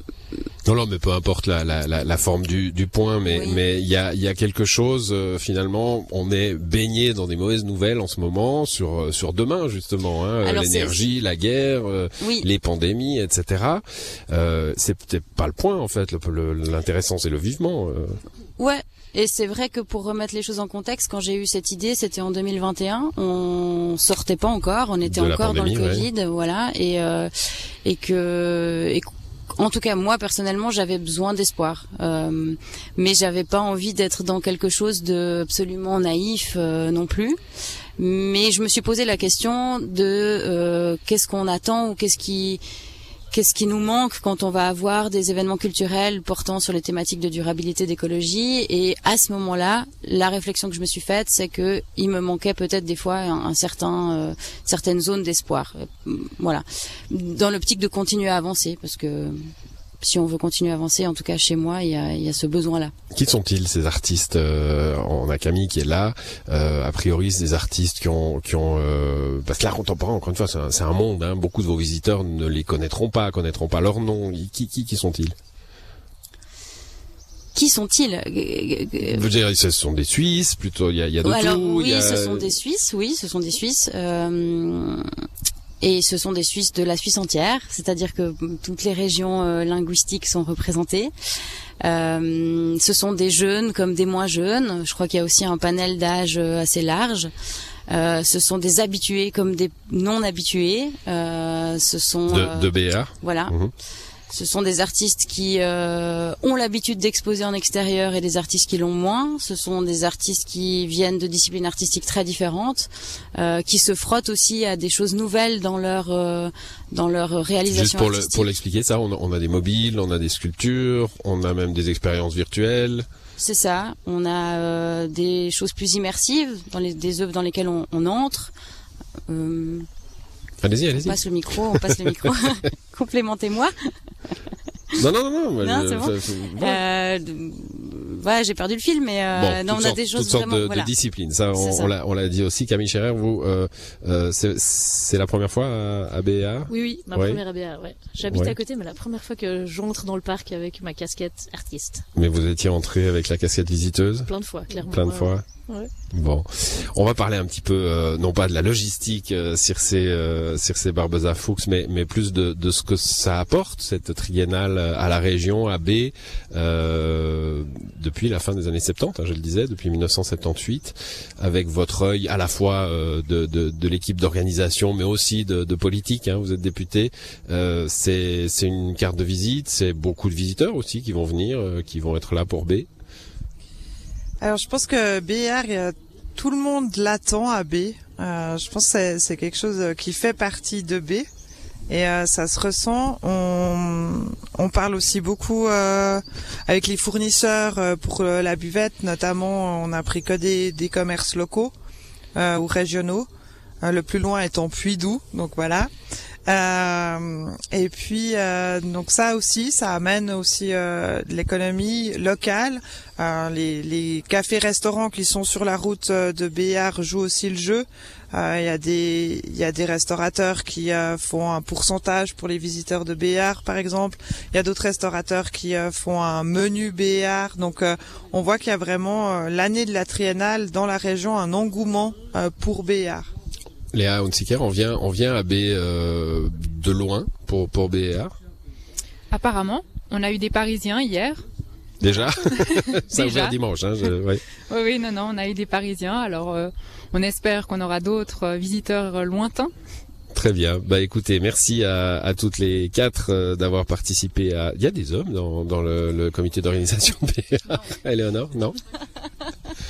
non, non, mais peu importe la, la, la, forme du, du point, mais mais il y a, y a quelque chose euh, finalement. On est baigné dans des mauvaises nouvelles en ce moment sur euh, sur demain justement, hein, l'énergie, la guerre, euh, les pandémies, etc. Euh, c'est peut-être pas le point en fait. L'intéressant c'est le vivement. Ouais, et c'est vrai que pour remettre les choses en contexte, quand j'ai eu cette idée, c'était en 2021. On sortait pas encore, on était encore dans le Covid, voilà, et euh, et que et en tout cas moi personnellement j'avais besoin d'espoir. Euh, mais j'avais pas envie d'être dans quelque chose de absolument naïf euh, non plus. Mais je me suis posé la question de euh, qu'est-ce qu'on attend ou qu'est-ce qui qu'est-ce qui nous manque quand on va avoir des événements culturels portant sur les thématiques de durabilité, d'écologie? Et à ce moment-là, la réflexion que je me suis faite, c'est que il me manquait peut-être des fois un, certain, euh, certaines zones d'espoir. Euh, voilà, dans l'optique de continuer à avancer, parce que si on veut continuer à avancer, en tout cas chez moi, il y a, il y a ce besoin-là. Qui sont-ils ces artistes euh, On a Camille qui est là. Euh, a priori, c'est des artistes qui ont, qui ont, euh, parce que l'art contemporain, encore une fois, c'est un, un, monde. Hein, beaucoup de vos visiteurs ne les connaîtront pas, connaîtront pas leur nom. Qui, qui, qui sont-ils? Qui sont-ils? Vous dire, ce sont des Suisses, plutôt. Il y a, il y a de Alors, tout. Oui, y a... ce sont des Suisses. Oui, ce sont des Suisses. Euh, et ce sont des Suisses de la Suisse entière, c'est-à-dire que toutes les régions euh, linguistiques sont représentées. Euh, ce sont des jeunes comme des moins jeunes. Je crois qu'il y a aussi un panel d'âge euh, assez large. Euh, ce sont des habitués comme des non habitués. Euh, ce sont de, de BA. Voilà. Mhm. Ce sont des artistes qui euh, ont l'habitude d'exposer en extérieur et des artistes qui l'ont moins. Ce sont des artistes qui viennent de disciplines artistiques très différentes, euh, qui se frottent aussi à des choses nouvelles dans leur euh, dans leur réalisation. Juste pour pour l'expliquer ça, on a, on a des mobiles, on a des sculptures, on a même des expériences virtuelles. C'est ça. On a euh, des choses plus immersives dans les des œuvres dans lesquelles on, on entre. Euh, allez-y, allez-y. On passe le micro, on passe le micro. Complémentez-moi. Non, non, non, non. non c'est bon. Euh, ouais, j'ai perdu le fil, mais euh, non, on a des choses toutes sortes vraiment, de, voilà. de disciplines. Ça, on, l'a, on l'a dit aussi. Camille Scherer, vous, euh, euh, c'est, c'est la première fois à, à BA Oui, oui, ma ouais. première à BA. Ouais. J'habite ouais. à côté, mais la première fois que j'entre dans le parc avec ma casquette artiste. Mais vous étiez entré avec la casquette visiteuse? Plein de fois, clairement. Plein de fois? Ouais. Bon, on va parler un petit peu, euh, non pas de la logistique euh, Circe, euh, Circe Barbosa Fuchs, mais, mais plus de, de ce que ça apporte, cette triennale euh, à la région, à B, euh, depuis la fin des années 70, hein, je le disais, depuis 1978, avec votre œil à la fois euh, de, de, de l'équipe d'organisation, mais aussi de, de politique. Hein, vous êtes député, c'est une carte de visite, c'est beaucoup de visiteurs aussi qui vont venir, qui vont être là pour B. Alors je pense que BR, tout le monde l'attend à B. Euh, je pense que c'est quelque chose qui fait partie de B. Et euh, ça se ressent. On, on parle aussi beaucoup euh, avec les fournisseurs euh, pour euh, la buvette, notamment. On a pris que des, des commerces locaux euh, ou régionaux. le plus loin étant Puy-Doux, donc voilà. Euh, et puis euh, donc ça aussi, ça amène aussi euh, de l'économie locale. les, les cafés-restaurants qui sont sur la route de Béar jouent aussi le jeu. Euh, Il y a des il y a des restaurateurs qui euh, font un pourcentage pour les visiteurs de Béar par exemple. Il y a d'autres restaurateurs qui euh, font un menu Béar. Donc euh, on voit qu'il y a vraiment l'année de la triennale dans la région un engouement pour Béar. Léa Hunziker, on vient on vient à B de loin pour pour Béar. Apparemment, on a eu des Parisiens hier Déjà? Ça ouvert dimanche. Hein, Oui, oui, non, non, on a eu des Parisiens. Alors, euh, on espère qu'on aura d'autres euh, visiteurs euh, lointains. Très bien. Bah écoutez, merci à, à toutes les quatre d'avoir participé à. Il y a des hommes dans, dans le, le comité d'organisation. Eleonore, non?